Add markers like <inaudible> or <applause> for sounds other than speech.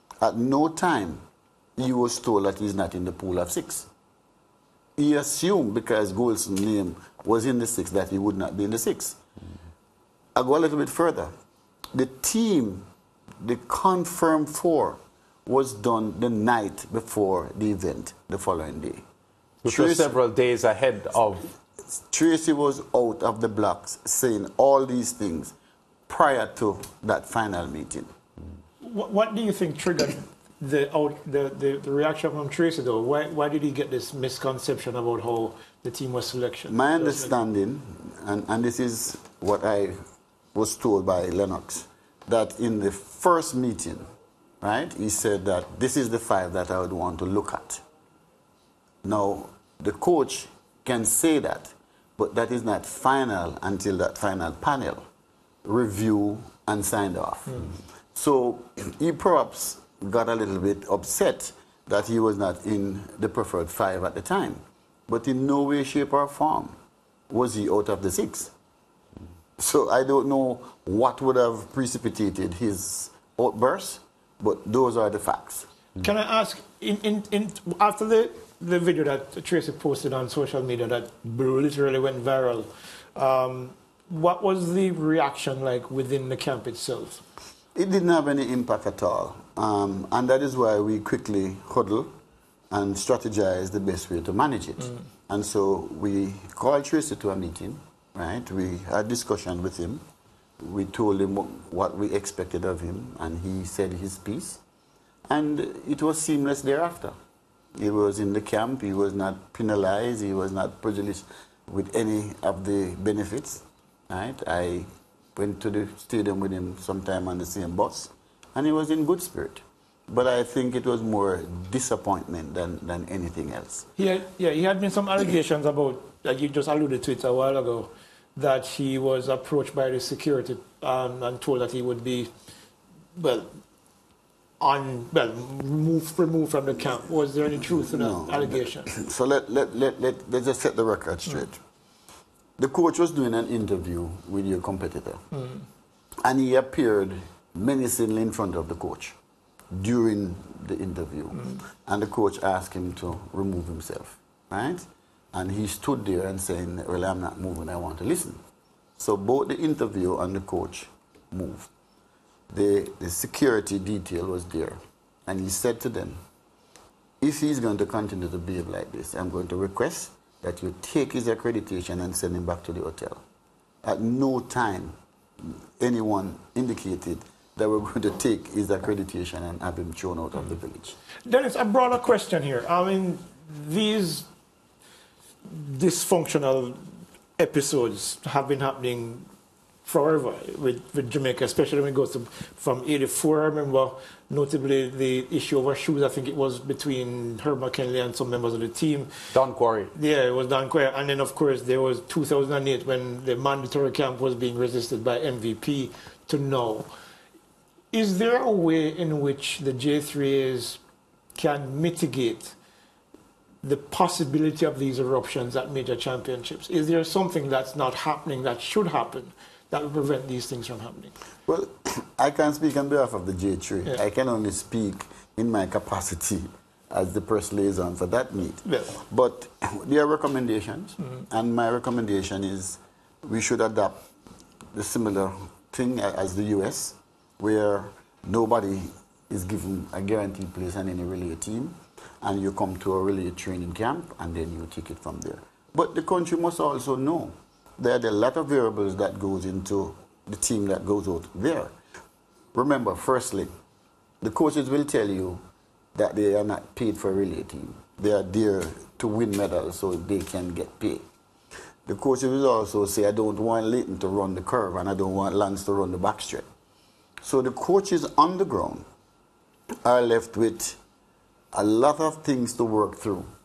At no time he was told that he's not in the pool of six. He assumed because Golson's name was in the six that he would not be in the 6 mm-hmm. I go a little bit further. The team, the confirmed four, was done the night before the event the following day. Which Tracey, was several days ahead of. Tracey was out of the blocks saying all these things prior to that final meeting. What, what do you think triggered the, out, the, the, the, reaction from Tracey, though? Why, why did he get this misconception about how the team was selected? My understanding, and, and this is what I was told by Lennox, that in the first meeting, right, he said that this is the five that I would want to look at. Now, the coach can say that, but that is not final until that final panel review and signed off. Mm. So he perhaps got a little bit upset that he was not in the preferred five at the time. But in no way, shape, or form was he out of the six. So I don't know what would have precipitated his outburst, but those are the facts. Can I ask, in, in, in, after the, the video that Tracey posted on social media that literally went viral, um, what was the reaction like within the camp itself? It didn't have any impact at all. Um, and that is why we quickly huddle and strategize the best way to manage it. Mm. And so we called Tracey to a meeting, right? We had discussion with him. We told him what we expected of him, and he said his piece. And it was seamless thereafter. He was in the camp, he was not penalized, he was not prejudiced with any of the benefits, right? I went to the stadium with him sometime on the same bus, and he was in good spirit. But I think it was more disappointment than, than anything else. He had, yeah, he had been some allegations about, like you just alluded to it a while ago, that he was approached by the security um, and told that he would be, well, on, well, removed, removed from the camp. Was there any truth in no. that allegation? <laughs> So let, let, let, let, let's just set the record straight. Mm the coach was doing an interview with your competitor, mm. and he appeared menacingly in front of the coach during the interview. Mm. And the coach asked him to remove himself, right? And he stood there and saying, Well, I'm not moving, I want to listen. So both the interview and the coach moved. The, the security detail was there. And he said to them, If he's going to continue to behave like this, I'm going to request that you take his accreditation and send him back to the hotel. At no time anyone indicated that we're going to take his accreditation and have him thrown out of the village. Dennis, a broader question here. I mean, these dysfunctional episodes have been happening forever with, with Jamaica, especially when it goes to, from 84. I remember notably the issue over shoes, I think it was between Herb McKenley and some members of the team. Don Quarrie. Yeah, it was Don Quarrie. And then, of course, there was 2008 when the mandatory camp was being resisted by MVP to now. Is there a way in which the J3s can mitigate the possibility of these eruptions at major championships? Is there something that's not happening that should happen that will prevent these things from happening? Well, <coughs> I can't speak on behalf of the J3. Yeah. I can only speak in my capacity as the press liaison for that meet. Yeah. But <coughs> there are recommendations, mm-hmm. and my recommendation is we should adopt the similar thing as the US, where nobody is given a guaranteed place on any relay team, and you come to a relay training camp, and then you take it from there. But the country must also know there are a lot of variables that goes into the team that goes out there. Remember, firstly, the coaches will tell you that they are not paid for relay team. They are there to win medals so they can get paid. The coaches will also say, I don't want Leighton to run the curve and I don't want Lance to run the backstretch. So the coaches on the ground are left with a lot of things to work through,